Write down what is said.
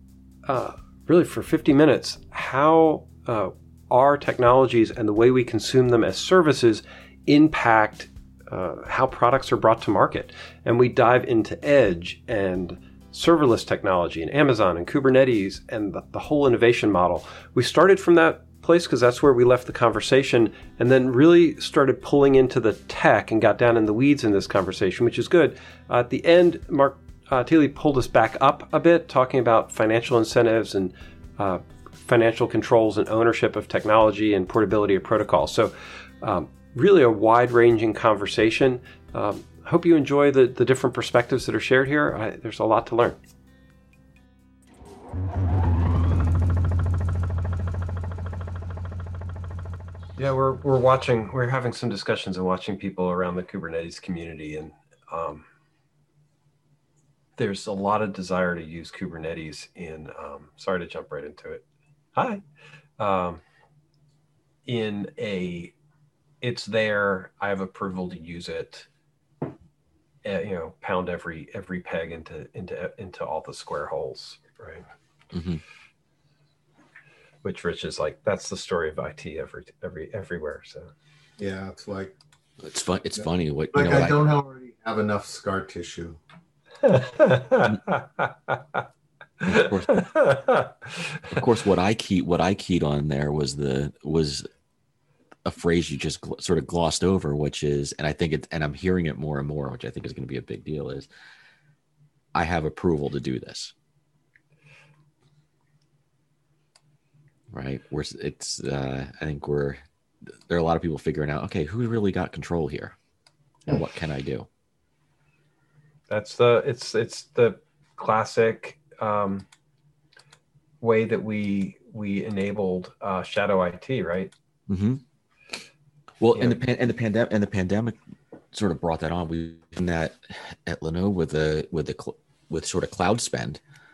uh, really for 50 minutes how uh, our technologies and the way we consume them as services impact uh, how products are brought to market. And we dive into edge and serverless technology and Amazon and Kubernetes and the, the whole innovation model. We started from that place because that's where we left the conversation and then really started pulling into the tech and got down in the weeds in this conversation, which is good. Uh, at the end, Mark uh, pulled us back up a bit, talking about financial incentives and uh, financial controls and ownership of technology and portability of protocols. So, um, really a wide ranging conversation. Um, hope you enjoy the, the different perspectives that are shared here. I, there's a lot to learn. Yeah, we're, we're watching, we're having some discussions and watching people around the Kubernetes community. And um, there's a lot of desire to use Kubernetes in, um, sorry to jump right into it. Hi. Um, in a, it's there, I have approval to use it you know pound every every peg into into into all the square holes right mm-hmm. which rich is like that's the story of it every every everywhere so yeah it's like it's fun it's yeah. funny what like you know, i don't I, already have enough scar tissue of, course, of course what i keyed what i keyed on there was the was a phrase you just gl- sort of glossed over, which is, and I think it, and I'm hearing it more and more, which I think is going to be a big deal, is I have approval to do this. Right. We're, it's, uh, I think we're, there are a lot of people figuring out, okay, who really got control here and what can I do? That's the, it's, it's the classic, um, way that we, we enabled, uh, shadow IT, right? Mm-hmm well, yeah. and the pan- and the pandemic and the pandemic sort of brought that on. We in that at Linode with the with the cl- with sort of cloud spend